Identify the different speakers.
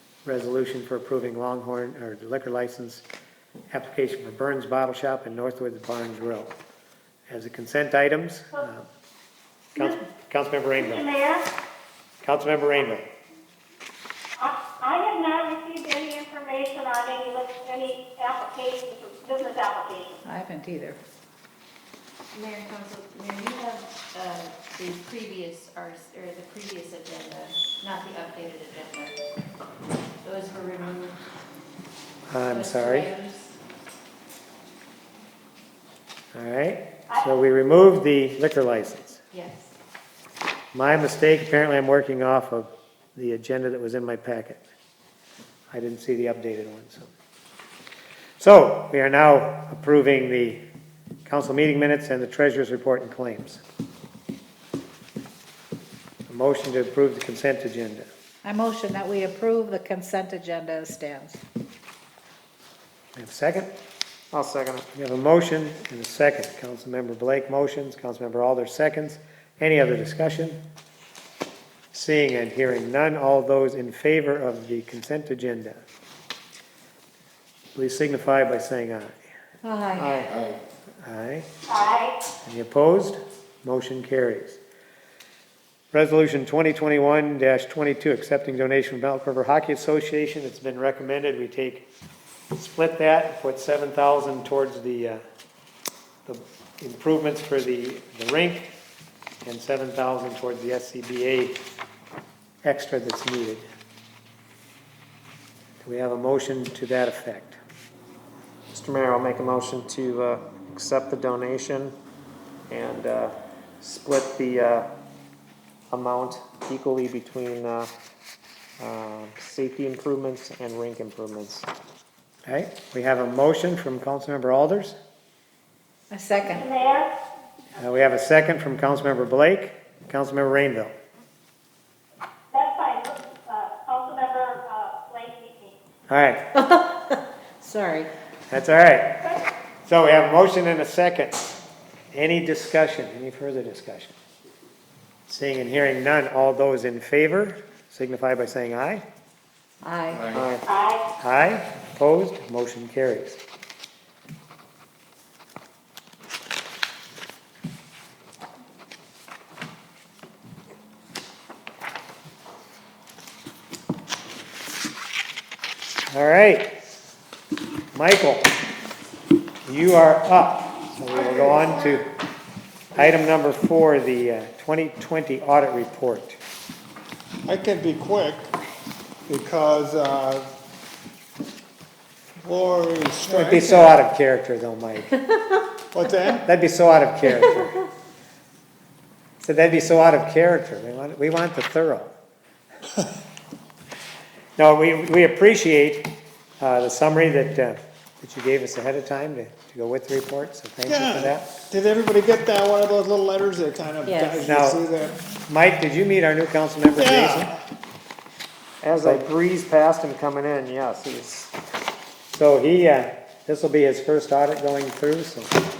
Speaker 1: resolution for approving Longhorn, or liquor license application for Burns Bottle Shop and Northwoods Barn Grill. As the consent items, uh, Council, Councilmember
Speaker 2: Mr.
Speaker 1: Rainville,
Speaker 2: Mayor,
Speaker 1: Councilmember Rainville.
Speaker 2: I I have not received any information on any, list- any applications, business applications.
Speaker 3: I haven't either.
Speaker 4: Mayor and Council, Mayor, you have uh, the previous, RS or the previous agenda, not the updated agenda. Those were removed.
Speaker 1: I'm
Speaker 4: Those two
Speaker 1: sorry.
Speaker 4: items.
Speaker 1: All right, so we removed the liquor license.
Speaker 4: Yes.
Speaker 1: My mistake, apparently I'm working off of the agenda that was in my packet. I didn't see the updated one, so. So, we are now approving the council meeting minutes and the treasurer's report and claims. A motion to approve the consent agenda.
Speaker 3: I motion that we approve the consent agenda as stands.
Speaker 1: We have a second?
Speaker 5: I'll second it.
Speaker 1: We have a motion and a second. Councilmember Blake motions, Councilmember Alder seconds. Any other discussion? Seeing and hearing none, all those in favor of the consent agenda, please signify by saying aye.
Speaker 3: Aye.
Speaker 5: Aye.
Speaker 1: Aye.
Speaker 2: Aye.
Speaker 1: Any opposed? Motion carries. Resolution 2021-22, accepting donation from Elk River Hockey Association. It's been recommended we take, split that, put 7,000 towards the, uh, the improvements for the, the rink, and 7,000 towards the SCBA extra that's needed. Do we have a motion to that effect?
Speaker 5: Mr. Mayor, I'll make a motion to uh, accept the donation and uh, split the uh, amount equally between uh, uh, safety improvements and rink improvements.
Speaker 1: All right, we have a motion from Councilmember Alders.
Speaker 3: A
Speaker 2: Mr.
Speaker 3: second.
Speaker 2: Mayor,
Speaker 1: Uh, We have a second from Councilmember Blake, Councilmember Rainville.
Speaker 2: that's fine. Uh, Councilmember uh, Blake Meeking.
Speaker 1: All right,
Speaker 3: Sorry.
Speaker 1: that's all right. So we have a motion and a second. Any discussion, any further discussion? Seeing and hearing none, all those in favor signify by saying aye.
Speaker 3: Aye.
Speaker 5: Aye.
Speaker 2: Aye.
Speaker 1: Aye, opposed, motion carries. All right. Michael, you are up. So we will go on to item number four, the uh, 2020 audit report.
Speaker 6: I can be quick because uh, Lori
Speaker 1: That'd be
Speaker 6: Strike,
Speaker 1: so out of character though, Mike.
Speaker 6: what's that?
Speaker 1: That'd be so out of character. So that'd be so out of character. We want, we want the thorough. No, we, we appreciate, uh, the summary that, uh, that you gave us ahead of time to, to go with the report, so thank you for
Speaker 6: Yeah,
Speaker 1: that.
Speaker 6: did everybody get that, one of those little letters that kind of,
Speaker 3: Yes.
Speaker 6: guys,
Speaker 1: No.
Speaker 6: you see that?
Speaker 1: Mike, did you meet our new council member, Jason?
Speaker 6: Yeah,
Speaker 5: As I breeze past him coming in, yes, he's,
Speaker 1: So he, uh, this'll be his first audit going through, so,